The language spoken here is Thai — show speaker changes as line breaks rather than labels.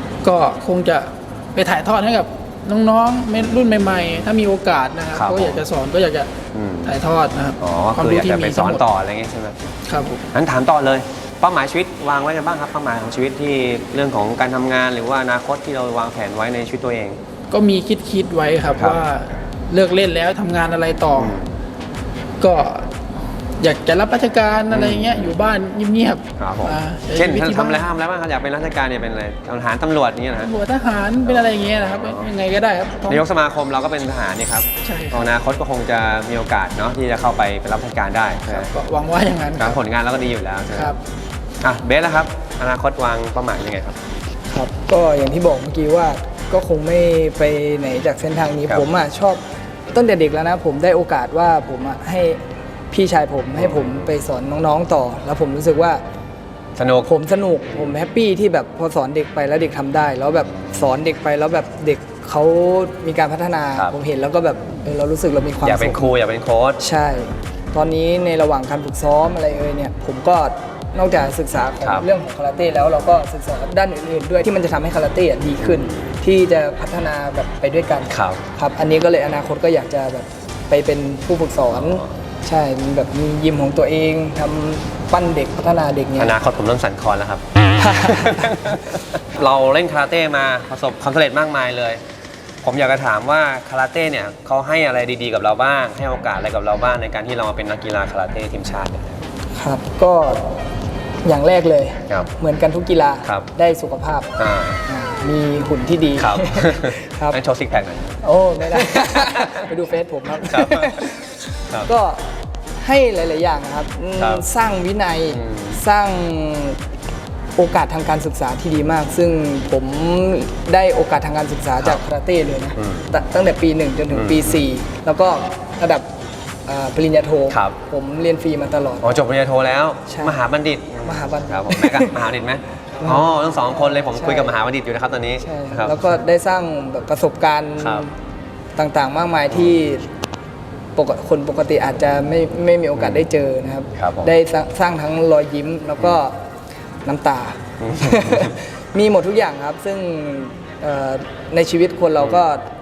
ก็คงจะไปถ่ายทอดให้กับ น้องๆรุ่นใหม่ๆ ถ้ามีโอกาสนะครับ
ครับ
ก็อยากจะสอนก็อยากจะ
อืม
ถ่ายทอดนะครับ
อ๋อคืออยากจะไปสอนต่ออะไรเงี้ยใช่ไหม
ครับผม
งั้นถามต่อเลย เป้าหมายชีวิตวางไว้กันบ้างครับเป้าหมายของชีวิตที่เรื่องของการทำงานหรือว่าอนาคตที่เราวางแผนไว้ในชีวิตตัวเอง
ก็มีคิดคิดๆไว้ครับ
ครับ
ว่าเลิกเล่นแล้วทำงานอะไรต่ออ
ม
ก็ อยากจะรับราชการอะไรเงี้ยอยู่บ้านเงียบ
ครับผม
อ่าใช้
เช่น
ชีวิต
ท่าน
ที่
ทำอะไร
บ้าน
ห้ามแล้วบ้างครับอยากเป็นราชการเนี่ยเป็นอะไรทหารตำรวจอย่างเงี้ยนะฮะ
ตำรวจทหารเป็นอะไรอย่างเงี้ยนะครับยังไงก็ได้ครับท้อง
นายกสมาคมเราก็เป็นทหารนี่ครับ
ใช่ครับ
อนาคตก็คงจะมีโอกาสเนาะที่จะเข้าไปเป็นรับราชการได้ใช่ไหม
ก็หวังว่าอย่างนั้น
การผลงานเราก็ดีอยู่แล้วใช่ไหม
ครับ
อะเบสแล้วครับ อนาคตวางเป้าหมายยังไงครับ
ครับ ก็อย่างที่บอกเมื่อกี้ว่าก็คงไม่ไปไหนจากเส้นทางนี้
ครับ
ผมอะชอบตั้งแต่เด็กแล้วนะ ผมได้โอกาสว่าผมอะให้ พี่ชายผมให้ผมไปสอนน้องๆต่อ แล้วผมรู้สึกว่า
สนุก
ผมสนุกผมแฮปปี้ที่แบบพอสอนเด็กไปแล้วเด็กทำได้ แล้วแบบสอนเด็กไปแล้วแบบเด็กเขามีการพัฒนา
ครับ
ผมเห็นแล้วก็แบบเออเรารู้สึกเรามีความ
อยากเป็น
สุข
ครูอยากเป็นโค้ช
ใช่ ตอนนี้ในระหว่างการฝึกซ้อมอะไรเอ่ยเนี่ย ผมก็นอกจากศึกษาของ
ครับ
เรื่องของคาราเต้แล้วเราก็ศึกษาด้านอื่นๆ ด้วยที่มันจะทำให้คาราเต้อะดีขึ้น ที่จะพัฒนาแบบไปด้วยกัน
ครับ
ครับ อันนี้ก็เลยอนาคตก็อยากจะแบบไปเป็นผู้ฝึกสอน ใช่มีแบบมียิมของตัวเองทำปั้นเด็กพัฒนาเด็กเนี่
อยนาคตผมเริ่มสั่นคลอนแล้วครับ เราเล่นคาราเต้มาประสบความสำเร็จมากมายเลย ผมอยากจะถามว่าคาราเต้เนี่ยเขาให้อะไรดีๆกับเราบ้าง ให้โอกาสอะไรกับเราบ้างในการที่เรามาเป็นนักกีฬาคาราเต้ทีมชาติเนี่ย
ครับก็อย่างแรกเลย
ครับ
เหมือนกันทุกกีฬา
ครับ
ได้สุขภาพ
อ่า
อ่ามีหุ่นที่ดี
ครับ
ครับ
งั้นโชว์ซิกแพคหน่อย
โอ้ไม่ได้ ไปดูเฟซผมครับ
ครับ ครับ
ก็ ให้หลาย ๆ อย่างนะครับอืม
ครับ
สร้างวินัย
อืม
สร้างโอกาสทางการศึกษาที่ดีมาก ซึ่งผมได้โอกาสทางการศึกษาจากคาราเต้เลยนะ
อืม
ตตั้งแต่ปี1จนถึงปี
อืม
4แล้วก็ระดับอ่าปริญญาโท
ครับ
ผมเรียนฟรีมาตลอด
อ๋อจบปริญญาโทแล้ว
ใช่
มหาบัณฑิต
มหาบัณฑิต
ครับผมแม่ก็มหาบัณฑิตไหมอ๋อทั้งสองคนเลยผม
ใช่
คุยกับมหาบัณฑิตอยู่นะครับตอนนี้
ใช่
ครับ
แล้วก็ได้สร้างแบบประสบการณ์
ครับ
ต่างๆ มากมายที่ ปกติคนปกติอาจจะไม่ไม่มีโอกาสได้เจอนะครับ
ครับผม
ได้สร้างสร้างทั้งรอยยิ้มแล้วก็น้ำตา
อืม
มีหมดทุกอย่างครับ ซึ่งเอ่อในชีวิตคนเราก็